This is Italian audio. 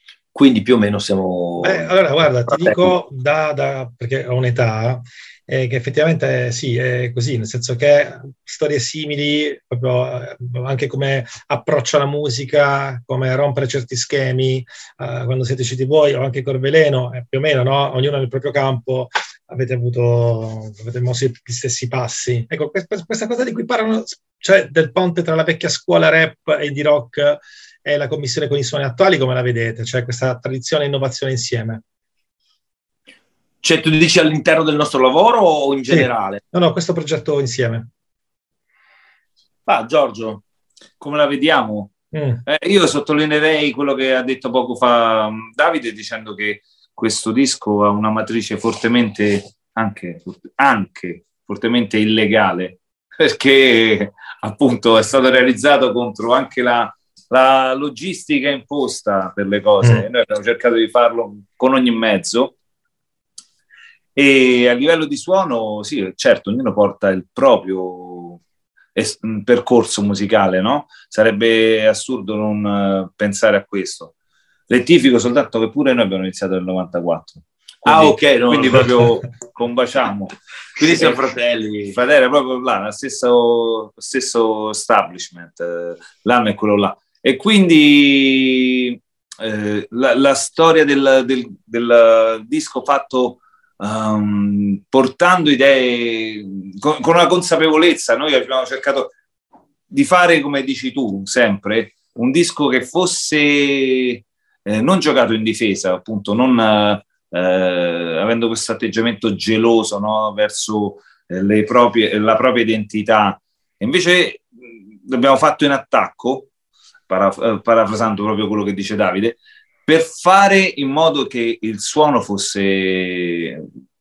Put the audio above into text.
quindi più o meno siamo... Beh, allora guarda, ti dico da, da, perché ho un'età, eh, che effettivamente sì, è così, nel senso che storie simili, proprio eh, anche come approccio alla musica, come rompere certi schemi, eh, quando siete usciti voi o anche Corveleno, eh, più o meno, no? ognuno nel proprio campo, avete avuto, avete mosso gli stessi passi. Ecco, questa cosa di cui parlano, cioè del ponte tra la vecchia scuola rap e di rock e la commissione con i suoni attuali, come la vedete? Cioè questa tradizione e innovazione insieme? Cioè, tu dici all'interno del nostro lavoro o in generale? Sì. No, no, questo progetto insieme. Ah, Giorgio, come la vediamo? Mm. Eh, io sottolineerei quello che ha detto poco fa mm, Davide dicendo che questo disco ha una matrice fortemente, anche, anche fortemente illegale, perché appunto è stato realizzato contro anche la, la logistica imposta per le cose. Mm. Noi abbiamo cercato di farlo con ogni mezzo e a livello di suono, sì, certo, ognuno porta il proprio es- percorso musicale, no? Sarebbe assurdo non uh, pensare a questo. Rettifico soltanto che pure noi abbiamo iniziato nel 94. Quindi, ah, ok, no, quindi proprio combaciamo. Quindi siamo fratelli. Fratelli, proprio là, lo stesso, stesso establishment, eh, l'anno è quello là. E quindi eh, la, la, storia del, del, del disco fatto um, portando idee con, con, una consapevolezza. Noi abbiamo cercato di fare, come dici tu, sempre un disco che fosse eh, non giocato in difesa, appunto, non eh, avendo questo atteggiamento geloso no, verso eh, proprie, la propria identità. Invece l'abbiamo fatto in attacco, paraf- parafrasando proprio quello che dice Davide, per fare in modo che il suono fosse